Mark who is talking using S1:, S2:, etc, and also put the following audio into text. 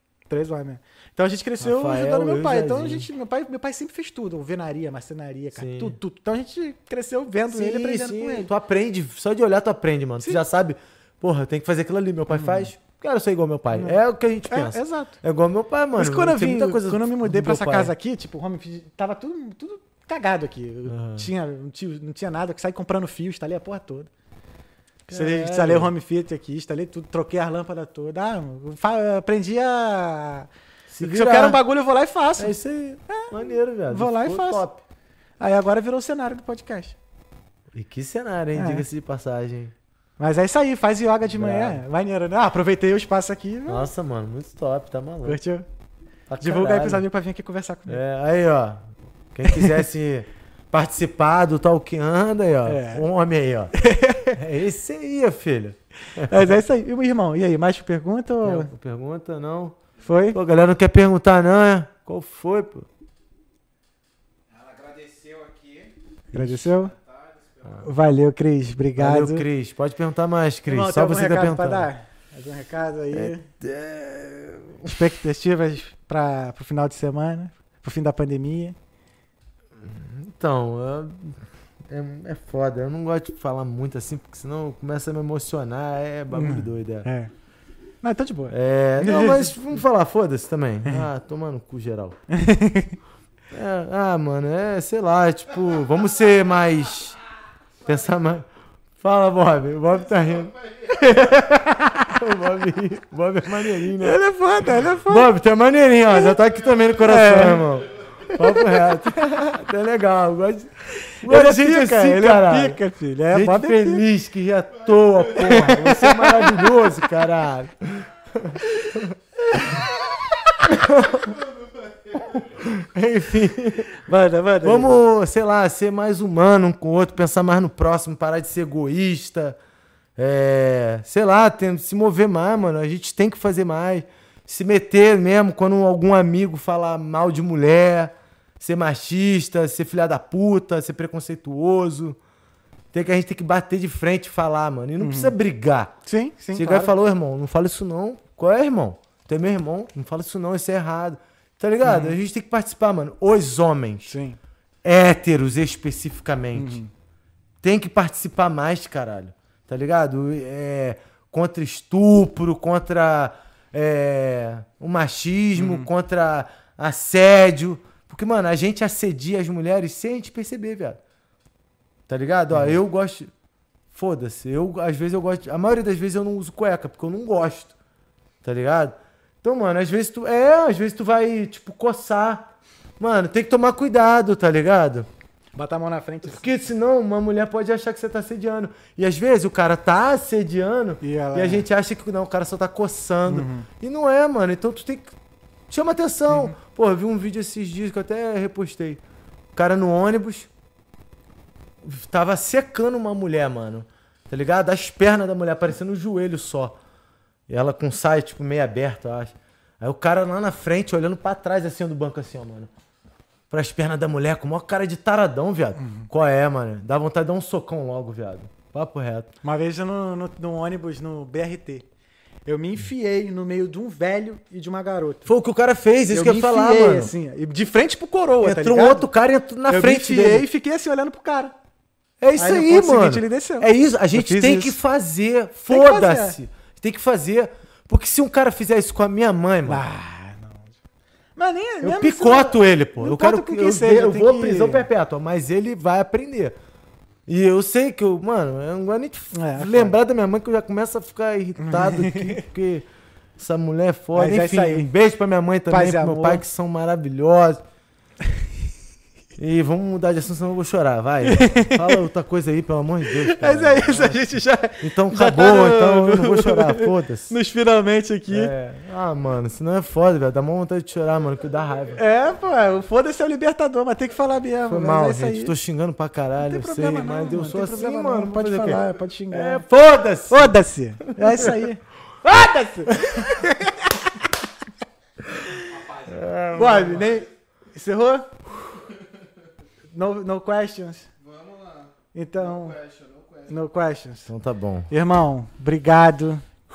S1: Três homens. Então a gente cresceu
S2: Rafael,
S1: ajudando
S2: eu
S1: meu
S2: e
S1: pai. Então a
S2: Zezinho.
S1: gente, meu pai, meu pai sempre fez tudo, alvenaria, marcenaria, cara,
S2: Sim.
S1: tudo, tudo. Então a gente cresceu vendo ele, aprendendo com ele.
S2: Tu aprende, só de olhar tu aprende, mano.
S1: Sim. Hum.
S2: Tu já sabe, porra, tem que fazer aquilo ali, meu pai faz. Quero ser igual meu pai. É o que a gente
S1: É,
S2: pensa. É,
S1: exato.
S2: igual meu pai, mano.
S1: Mas quando eu
S2: Tem
S1: vim,
S2: muita coisa
S1: quando eu me
S2: do
S1: mudei pra
S2: meu
S1: essa
S2: pai.
S1: casa aqui, tipo, o home fit- tava tudo, tudo cagado aqui. Eu tinha, não, tinha, não tinha nada, eu saí comprando fios, instalei a porra toda. Instalei,
S2: Caralho.
S1: instalei o home fit aqui, instalei tudo, troquei as lâmpadas todas. Ah, eu fa- aprendi a.
S2: Se
S1: Se, eu
S2: virar.
S1: quero um bagulho, eu vou lá e faço.
S2: É isso aí. Maneiro, velho.
S1: Vou lá e
S2: Ficou
S1: faço.
S2: top.
S1: Aí agora virou o cenário do podcast.
S2: E que cenário, hein?
S1: É.
S2: Diga-se de passagem.
S1: Mas é isso aí, faz yoga de É,
S2: Bravo.
S1: manhã. Maneiro, né? Ah, aproveitei o espaço aqui.
S2: Nossa, mano, muito top, tá maluco.
S1: Curtiu?
S2: Pra
S1: Divulga aí pros
S2: caralho.
S1: amigos pra vir aqui conversar comigo.
S2: É, aí, ó. Quem quisesse participar do Talkando aí, ó.
S1: É.
S2: Um homem aí, ó. É esse aí, ó, filho.
S1: Mas é isso aí. E o irmão, e aí, mais pergunta ou...
S2: Não, pergunta não.
S1: Foi?
S2: Pô, a galera não quer perguntar, não, é? Qual foi, pô?
S3: Ela agradeceu aqui,
S1: Agradeceu?
S3: tá? Eles
S1: Valeu, Cris. Obrigado.
S2: Valeu, Cris. Pode perguntar mais, Cris.
S1: Irmão, tem
S2: Só
S1: algum
S2: você tá
S1: recado pra
S2: perguntando. É,
S1: dar? Algum recado aí? Expectativas para pro final de semana, pro fim da pandemia.
S2: Então, é, é, é foda. Eu não gosto de falar muito assim, porque senão começa a me emocionar. É bagulho
S1: Hum.
S2: doido, é.
S1: É. Não, então de boa.
S2: É, não, mas vamos falar, foda-se também. Ah, toma no cu geral. É, ah, mano, é, sei lá, tipo, vamos ser mais. Pensar mais. Fala, Bob. O Bob tá rindo. o Bob, o Bob é maneirinho, né?
S1: Ele é foda, ele é foda.
S2: Bob, tu é maneirinho, ó. Já tá aqui também no coração,
S1: É.
S2: irmão. Papo reto. Até legal. eu Gosto,
S1: Ele
S2: gosto
S1: é
S2: de gente
S1: pica,
S2: assim,
S1: ele
S2: caralho.
S1: é pica, filho. É,
S2: gente
S1: Bob é pica.
S2: feliz que ria à toa, porra. Você é maravilhoso, caralho. Enfim,
S1: Manda, manda.
S2: vamos, sei lá, ser mais humano um com o outro, pensar mais no próximo, parar de ser egoísta. É, sei lá, tem, se mover mais, mano. A gente tem que fazer mais. Se meter mesmo quando algum amigo falar mal de mulher, ser machista, ser filha da puta, ser preconceituoso. Tem que a gente tem que bater de frente e falar, mano. E não precisa brigar.
S1: Sim, Uhum. sim.
S2: Chegar
S1: claro.
S2: e falar, ô irmão, não fala isso não. Qual é, irmão? Tu é meu irmão, não fala isso não, isso é errado. Tá ligado?
S1: Uhum.
S2: A gente tem que participar, mano. Os homens
S1: Sim.
S2: héteros especificamente. Tem que participar mais, caralho. Tá ligado? É, contra estupro, contra é, o machismo, contra assédio. Porque, mano, a gente assedia as mulheres sem a gente perceber, viado. Tá ligado? Ó, eu gosto. Foda-se. Eu, às vezes, eu gosto. A maioria das vezes eu não uso cueca, porque eu não gosto. Tá ligado? Então, mano, às vezes tu. É, às vezes tu vai, tipo, coçar. Mano, tem que tomar cuidado, tá ligado?
S1: Botar a mão na frente.
S2: Porque senão uma mulher pode achar que você tá assediando. E às vezes o cara tá assediando
S1: E
S2: e,
S1: ela é. Uhum.
S2: a gente acha que não, o cara só tá coçando. E não é, mano. Então tu tem que. Chama atenção. Pô, eu vi um vídeo esses dias que eu até repostei. O cara no ônibus tava secando uma mulher, mano. Tá ligado? As pernas da mulher, parecendo o joelho só. E ela com saia, tipo, meio aberta, eu acho. Aí o cara lá na frente, olhando pra trás, assim, ó, do banco, assim, ó, mano. Pras pernas da mulher, com o maior cara de taradão, viado.
S1: Uhum.
S2: Qual é, mano? Dá vontade de dar um socão logo, viado. Papo reto.
S1: Uma vez eu no, no, no ônibus, no BRT, eu me enfiei no meio de um velho e de uma garota.
S2: Foi o que o cara fez, isso que eu
S1: me
S2: ia falar,
S1: enfiei,
S2: mano.
S1: assim, e de frente pro coroa, tá
S2: Entrou um
S1: ligado?
S2: outro cara e entrou na
S1: eu
S2: frente
S1: me enfiei
S2: dele.
S1: e fiquei assim, olhando pro cara.
S2: É isso
S1: Aí, no
S2: aí,
S1: ponto
S2: mano.
S1: seguinte, ele desceu.
S2: É isso, a
S1: Eu
S2: gente
S1: fiz
S2: tem
S1: isso.
S2: que fazer.
S1: Tem que fazer.
S2: Foda-se. Tem que fazer. Porque se um cara fizer isso com a minha mãe, mano,
S1: Ah, não. Mas nem, assim,
S2: eu picoto ele, pô.
S1: não
S2: Eu quero
S1: conta com
S2: que
S1: quem
S2: eu,
S1: seja,
S2: eu
S1: tem
S2: vou à
S1: que-
S2: prisão perpétua, mas ele vai aprender. E eu sei que eu, mano, eu não gosto nem de
S1: É, é
S2: lembrar da minha mãe que eu já começo a ficar irritado aqui, porque essa mulher é foda.
S1: Mas é
S2: Enfim,
S1: isso aí.
S2: um beijo pra minha mãe também,
S1: Paz e
S2: pro meu
S1: amor.
S2: pai, que são maravilhosos. E vamos mudar de assunto, senão eu vou chorar, vai. Fala outra coisa aí, pelo amor de Deus. cara.
S1: Mas é isso, a gente já.
S2: Então
S1: já
S2: acabou,
S1: tá no-
S2: então eu não vou chorar, foda-se.
S1: Nos finalmente aqui. É,
S2: É. Ah, mano, senão é foda, velho. Dá uma vontade de chorar, mano, que dá raiva.
S1: pô, o foda-se é o libertador, mas tem que falar mesmo.
S2: Foi
S1: mas
S2: mal,
S1: é isso
S2: gente.
S1: aí.
S2: Tô xingando pra caralho,
S1: Não tem
S2: eu sei,
S1: problema não,
S2: mas eu
S1: mano,
S2: sou
S1: tem
S2: assim,
S1: problema não,
S2: mano.
S1: Pode
S2: fazer o quê?
S1: falar, pode xingar.
S2: É, foda-se!
S1: Foda-se! É isso aí. Foda-se! Bob, nem. Encerrou? No, no questions?
S3: Vamos lá.
S1: Então,
S3: Question, não question.
S1: no questions.
S2: Então tá bom.
S1: Irmão, obrigado.